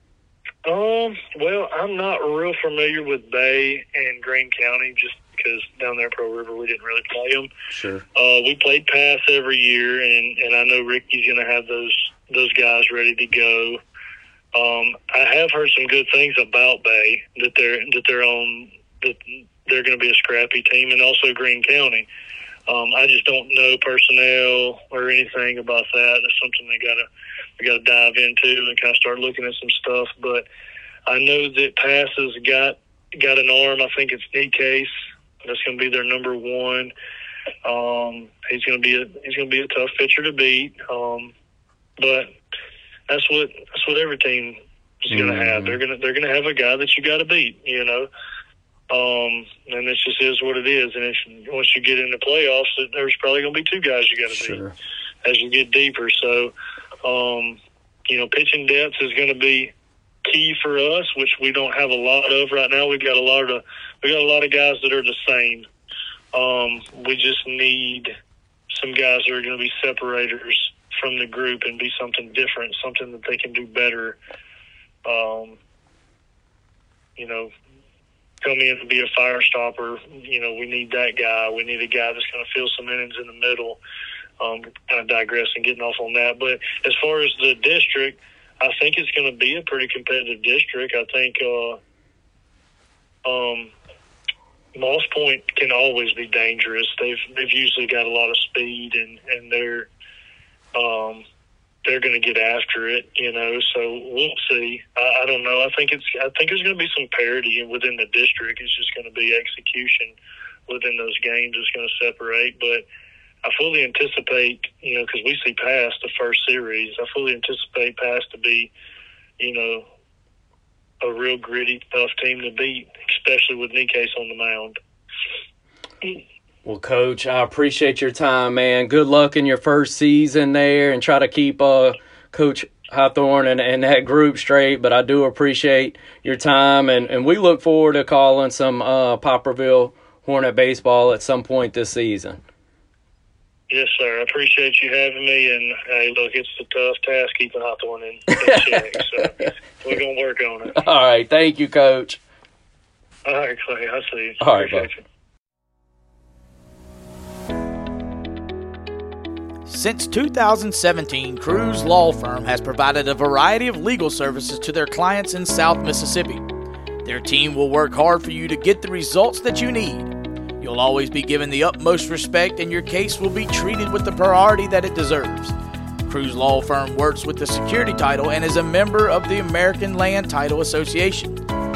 Um, well, I'm not real familiar with Bay and Greene County just because down there at Pearl River we didn't really play them. Sure. Uh, we played Pass every year, and and I know Ricky's going to have those those guys ready to go. Um, I have heard some good things about Bay that they're that they're on that they're going to be a scrappy team, and also Greene County. Um, I just don't know personnel or anything about that. It's something they got to we got to dive into and kind of start looking at some stuff. But I know that Pass has got got an arm. I think it's Nick Case. That's going to be their number one. Um, he's going to be a he's going to be a tough pitcher to beat. Um, but that's what that's what every team is going to Mhm. have. They're going to they're going to have a guy that you got to beat. You know. Um, and this just is what it is. And if, once you get into the playoffs, there's probably going to be two guys you got to beat as you get deeper. So, um, you know, pitching depth is going to be key for us, which we don't have a lot of right now. We've got a lot of we got a lot of guys that are the same. Um, we just need some guys that are going to be separators from the group and be something different, something that they can do better. Um, you know, come in and be a fire stopper. You know, we need that guy. We need a guy that's going to fill some innings in the middle. Um, kind of digressing, getting off on that. But as far as the district, I think it's going to be a pretty competitive district. I think uh, um, Moss Point can always be dangerous. They've they've usually got a lot of speed and and they're um, they're going to get after it, you know. So we'll see. I, I don't know. I think it's. I think there's going to be some parity within the district. It's just going to be execution within those games is going to separate. But I fully anticipate, you know, because we see Pass the first series. I fully anticipate Pass to be, you know, a real gritty, tough team to beat, especially with Nick Case on the mound. Well, Coach, I appreciate your time, man. Good luck in your first season there, and try to keep uh, Coach Hawthorne and, and that group straight. But I do appreciate your time, and, and we look forward to calling some uh, Poplarville Hornet baseball at some point this season. Yes, sir. I appreciate you having me. And hey, look, it's a tough task keeping Hawthorne in, in check. So we're gonna work on it. All right, thank you, Coach. All right, Clay. I see you. All right, Appreciate bud. you. Since 2017, Cruz Law Firm has provided a variety of legal services to their clients in South Mississippi. Their team will work hard for you to get the results that you need. You'll always be given the utmost respect, and your case will be treated with the priority that it deserves. Cruz Law Firm works with the security title and is a member of the American Land Title Association.